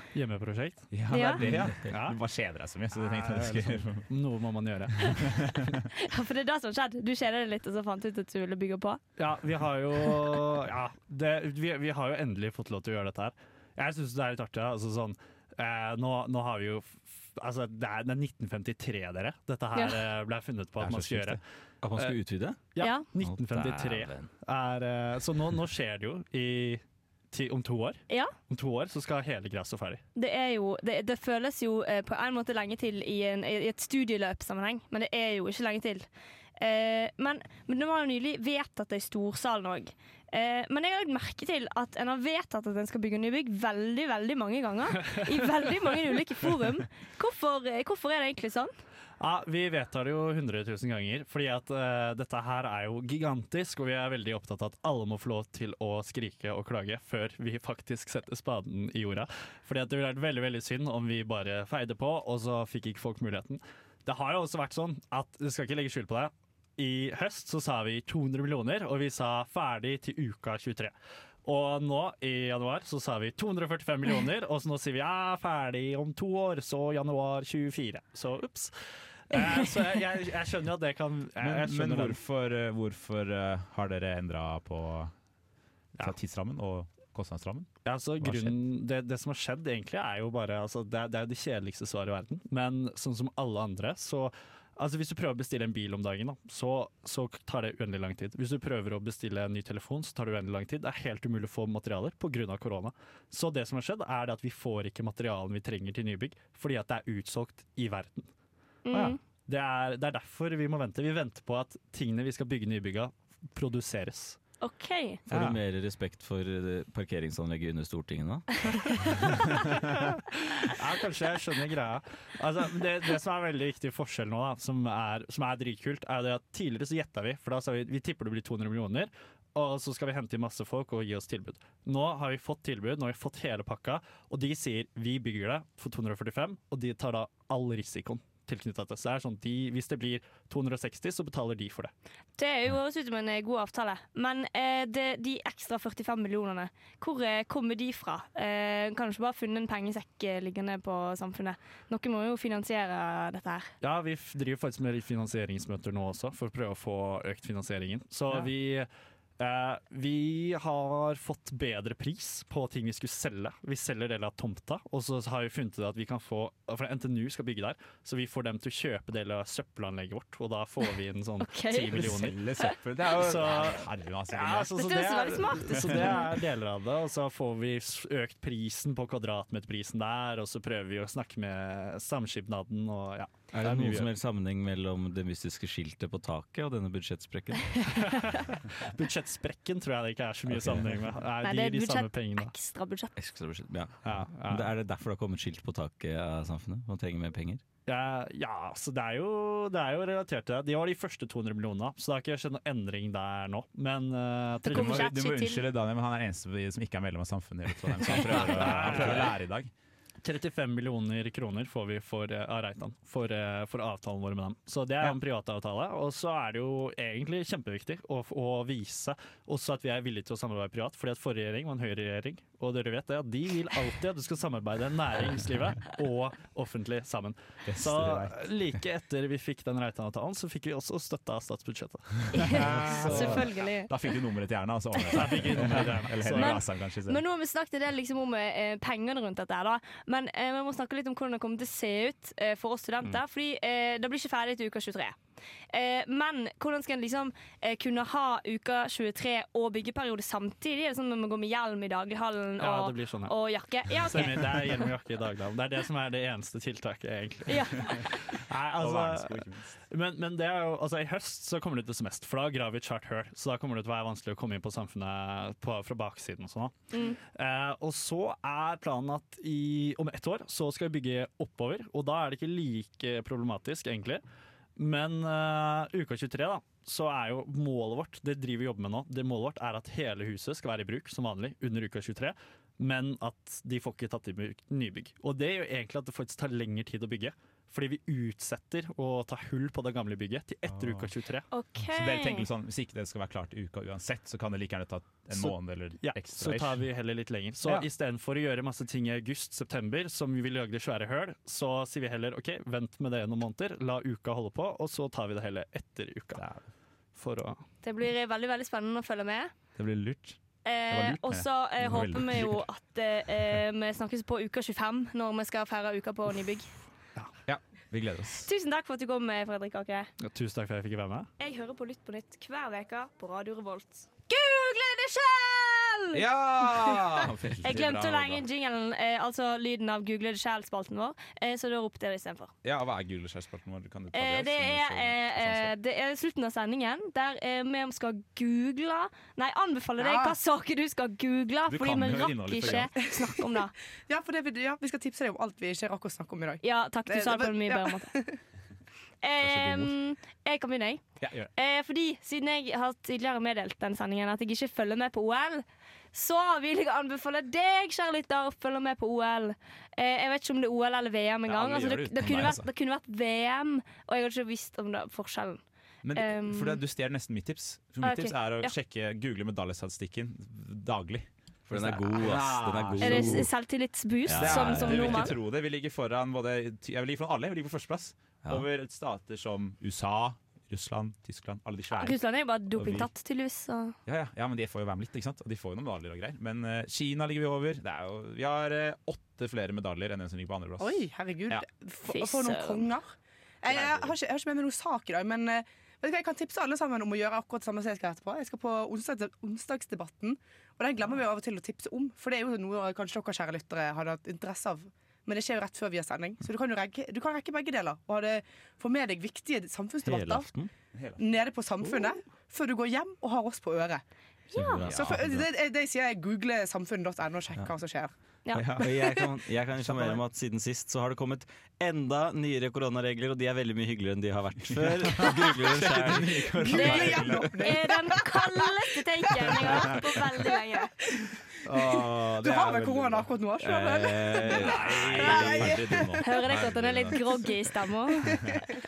Hjemmeprosjekt. Ja, det Ja. er det, ja. Ja. Du bare kjeder deg så mye, så jeg tenkte jeg skulle liksom Noe må man gjøre. Ja, for det er det som har skjedd. Du kjeder deg litt, og så fant du ut at du ville bygge på. Ja, vi har jo ja, det, vi, vi har jo endelig fått lov til å gjøre dette her. Jeg syns det er litt artig. ja. Altså, sånn, eh, nå, nå har vi jo f- altså, det, er, det er 1953, dere. Dette her eh, ble funnet på Det er at man så skal sjukt, gjøre. At man skulle utvide? Ja, Ja. 1953 Å, dæven. er eh, Så nå, nå skjer det jo i ti, Om to år Ja. Om to år så skal hele gresset ferdig. Det, er jo, det, det føles jo eh, på en måte lenge til i, en, i et studieløpsammenheng, men det er jo ikke lenge til. Eh, men, men det var jo nylig vedtatt det i storsalen òg. Eh, men jeg har lagt merke til at en har vedtatt at en skal bygge nybygg veldig veldig mange ganger. I veldig mange ulike forum. Hvorfor, eh, hvorfor er det egentlig sånn? Ja, Vi vedtar det jo 100 000 ganger, fordi at eh, dette her er jo gigantisk, og vi er veldig opptatt av at alle må få lov til å skrike og klage før vi faktisk setter spaden i jorda. Fordi at det ville vært veldig veldig synd om vi bare feide på, og så fikk ikke folk muligheten. Det har jo også vært sånn at du skal ikke legge skjul på det. I høst så sa vi 200 millioner, og vi sa ferdig til uka 23. Og nå i januar så sa vi 245 millioner, og så nå sier vi ja, ferdig om to år, så januar 24. Så ups. Eh, så jeg, jeg, jeg skjønner jo at det kan jeg, jeg Men, men skjønner den. hvorfor, eh, hvorfor eh, har dere endra på Ja. tidsrammen og kostnadsrammen? altså, Hva har grunnen, det, det som har skjedd egentlig er jo bare altså, det, er- det er jo det kjedeligste svaret i verden. Men sånn som alle andre, så Altså Hvis du prøver å bestille en bil om dagen, da, så, så tar det uendelig lang tid. Hvis du prøver å bestille en ny telefon, så tar det uendelig lang tid. Det er helt umulig å få materialer pga. korona. Så det som har skjedd, er det at vi får ikke materialene vi trenger til nybygg, fordi at det er utsolgt i verden. Mm. ja. Det er, det er derfor vi må vente. Vi venter på at tingene vi skal bygge nybygga, produseres. OK. Får Ja. du mer respekt for eh, parkeringsanlegget under Stortinget nå? Ja, kanskje jeg skjønner greia. Altså, det, det som er veldig viktig forskjell nå, da, som, er, som er dritkult, er det at tidligere så gjetta vi, for da sa vi vi tipper det blir 200 millioner. Og så skal vi hente inn masse folk og gi oss tilbud. Nå har vi fått tilbud, nå har vi fått hele pakka, og de sier vi bygger det for 245, og de tar da all risikoen tilknyttet det. Så det er sånn, de, hvis det blir 260, så betaler de for det. Det er jo høres ut som en eh, god avtale. Men eh, det, de ekstra 45 millionene, hvor eh, kommer de fra? Eh, kan du ikke bare funnet en pengesekk eh, liggende på samfunnet? Noen må jo finansiere dette her. Ja, vi f- driver faktisk med litt finansieringsmøter nå også, for å prøve å få økt finansieringen. Så vi, eh, vi har fått bedre pris på ting vi skulle selge. Vi selger deler av tomta, og så har vi funnet ut at vi kan få For NTNU skal bygge der, så vi får dem til å kjøpe deler av søppelanlegget vårt, og da får vi inn sånn Ok. 10 millioner. Selge søppel. Det er jo Så- Herre, altså, Ja, det så, så, Dette det høres er, veldig smart ut. så det er deler av det, og så får vi s- økt prisen på kvadratmeterprisen der, og så prøver vi å snakke med samskipnaden og ja. Er det mye noen vi som helst sammenheng mellom det mystiske skiltet på taket og denne budsjettsprekken? Budsjettsprekken tror jeg det ikke er så mye Ok. sammenheng med. Nei, Nei, de det gir er de samme budsjett, pengene. ekstra budsjett. Ekstra budsjett, ja. Ja, Men det- ja. Er det derfor det har kommet skilt på taket av samfunnet? Man trenger mer penger? ja, ja så det er, jo, det er jo relatert til det. De var de første 200 millionene, så det har ikke skjedd noen endring der nå. Men eh, Du Det må, kommer tredje- ikke du må et skitt til. unnskylde Daniel, men han er den eneste som ikke er medlem av samfunnet. i hele Trondheim, Så han prøver, å- han prøver å lære i dag. 35 millioner kroner får vi for, eh, av Reitan for, eh, for avtalen vår med dem. Så det er en privatavtale. Og så er det jo egentlig kjempeviktig å, f- å vise også at vi er villige til å samarbeide privat. fordi at forrige regjering var en høyreregjering, og dere vet det, at de vil alltid at du skal samarbeide næringslivet og offentlig sammen. Så like etter vi fikk den Reitan-avtalen, så fikk vi også støtte av statsbudsjettet. eh, Selvfølgelig. Da fikk du nummeret til Erna, og så ordnet det seg. Eller Henrik Men- Asheim, kanskje. Men selv. nå har vi snakket en del liksom om eh, pengene rundt dette, her, da. men eh, vi må snakke litt om hvordan det kommer til å se ut eh, for oss Mm. studenter. Fordi eh, det blir ikke ferdig til uka 23. Eh, men hvordan skal en liksom eh, kunne ha uka 23 og byggeperiode samtidig? Er det sånn at man må gå med hjelm i daglighallen Ja, og, det blir sånn her. og jakke? Ja, ok. Stemmer, det er gjennom jakke i dag, da. Det er det som er det eneste tiltaket, egentlig. Ja. Nei, Og altså, vernesko, ikke minst. men, men det er jo, altså, i høst så kommer det til semester, for da graver vi et svært høl. Så da kommer det til å være vanskelig å komme inn på samfunnet på, fra baksiden og sånn. da. Eh, og så er planen at i, om ett år så skal vi bygge oppover, og da er det ikke like problematisk, egentlig. Men eh, uka 23, da, så er jo målet vårt Det driver vi jobber med nå. Det målet vårt er at hele huset skal være i bruk som vanlig under uka 23. Men at de får ikke tatt i bruk nybygg. Og det gjør egentlig at det faktisk tar lengre tid å bygge. Fordi vi utsetter å ta hull på det gamle bygget til etter Ah. uka 23. OK. Så dere tenker litt sånn, Hvis ikke det skal være klart i uka uansett, så kan det like gjerne ta en Så- måned eller Ja, så ekstra. tar ish. vi heller litt lenger. Så Ja. istedenfor å gjøre masse ting i august-september, som vi vil lage svære høl, så sier vi heller OK, vent med det noen måneder, la uka holde på, og så tar vi det heller etter uka. For å Det blir eh, veldig, veldig spennende å følge med. Det blir lurt. var Eh, lurt, og så eh, Det var håper vi veldig jo at eh, eh, vi snakkes på uka 25 når vi skal feire uka på nybygg. Vi gleder oss. Tusen takk for at du kom, eh, Fredrik Akre. Ja, Tusen takk for at jeg fikk være med. Jeg hører på Lytt på nytt hver veke på Radio Revolt. Google det selv! Ja! Jeg glemte å legge inn jingelen, eh, altså lyden av Google det selv-spalten vår, eh, så da ropte jeg det istedenfor. Ja, hva er gule skjærspalten vår? Kan du ta Eh, det? det, er, sånn, eh, eh, det er slutten av sendingen, der eh, vi skal google Nei, anbefale deg Ja. hva saker du skal google, Du fordi kan vi jo rakk innholdet for ikke snakke om det. Ja, for det, ja, vi skal tipse deg om alt vi ikke rakk å snakke om i dag. Ja, takk, du Det- sa det det på en mye var- bedre måte. Em, jeg kan begynne, jeg. sånn. Ja, gjør det. Eh, fordi siden jeg har tidligere meddelt den sendingen at jeg ikke følger med på OL, så vil jeg anbefale deg, kjære lytter, å følge med på OL. Eh, jeg vet ikke om det er OL eller VM Ja, engang. alle altså, det, gjør det det, utenom kunne meg, vært, altså. det kunne vært VM, og jeg hadde ikke visst om det forskjellen. Men Ehm. for det, du stjeler nesten mitt tips. For Ah, mitt ok. tips er å Ja. sjekke, google medaljestatistikken daglig. For den er god, ass. Den er god. Er det s- selvtillitsboost Ja, som, ja, som Ah. du vil ikke nordmann? tro det. Vi ligger foran både Jeg vil ligge foran alle. Vi ligger på førsteplass. Ja. Over stater som USA, Russland, Tyskland. Alle de svære. Russland er jo bare vi- dopingtatt, tydeligvis. Så. Ja, ja, ja, men de får jo være med litt, ikke sant? Og de får jo noen medaljer og greier. Men eh, Kina ligger vi over. Det er jo, vi har eh, åtte flere medaljer enn den som ligger på andreplass. Oi, herregud. Ja. For, Fy for noen søren. konger. Jeg, jeg, har ikke, jeg har ikke med meg noen sak i dag, men eh, vet du hva, jeg kan tipse alle sammen om å gjøre akkurat det samme som jeg skal etterpå. Jeg skal på onsdag, eh, onsdagsdebatten, og den glemmer vi av og til å tipse om. For det er jo noe kanskje dere kjære lyttere hadde hatt interesse av men det skjer jo rett før vi har sending. Så du kan jo rekke, du kan rekke begge deler. Og ha det, få med deg viktige Hele samfunnsdebatter aften. nede på Samfunnet før du går hjem og har oss på øret. Ja. Så for, det, det, det jeg sier jeg google samfunnet.no og sjekk hva som skjer. Og jeg kan, jeg kan informere om at siden sist så har det kommet enda nyere koronaregler, og de er veldig mye hyggeligere enn de har vært før. Googler det selv. Det er den kaldeste taken jeg har hatt på veldig lenge. Du har vel korona akkurat nå? ikke sant? Eh, Nei. Hører dere at den er litt groggy i stemma?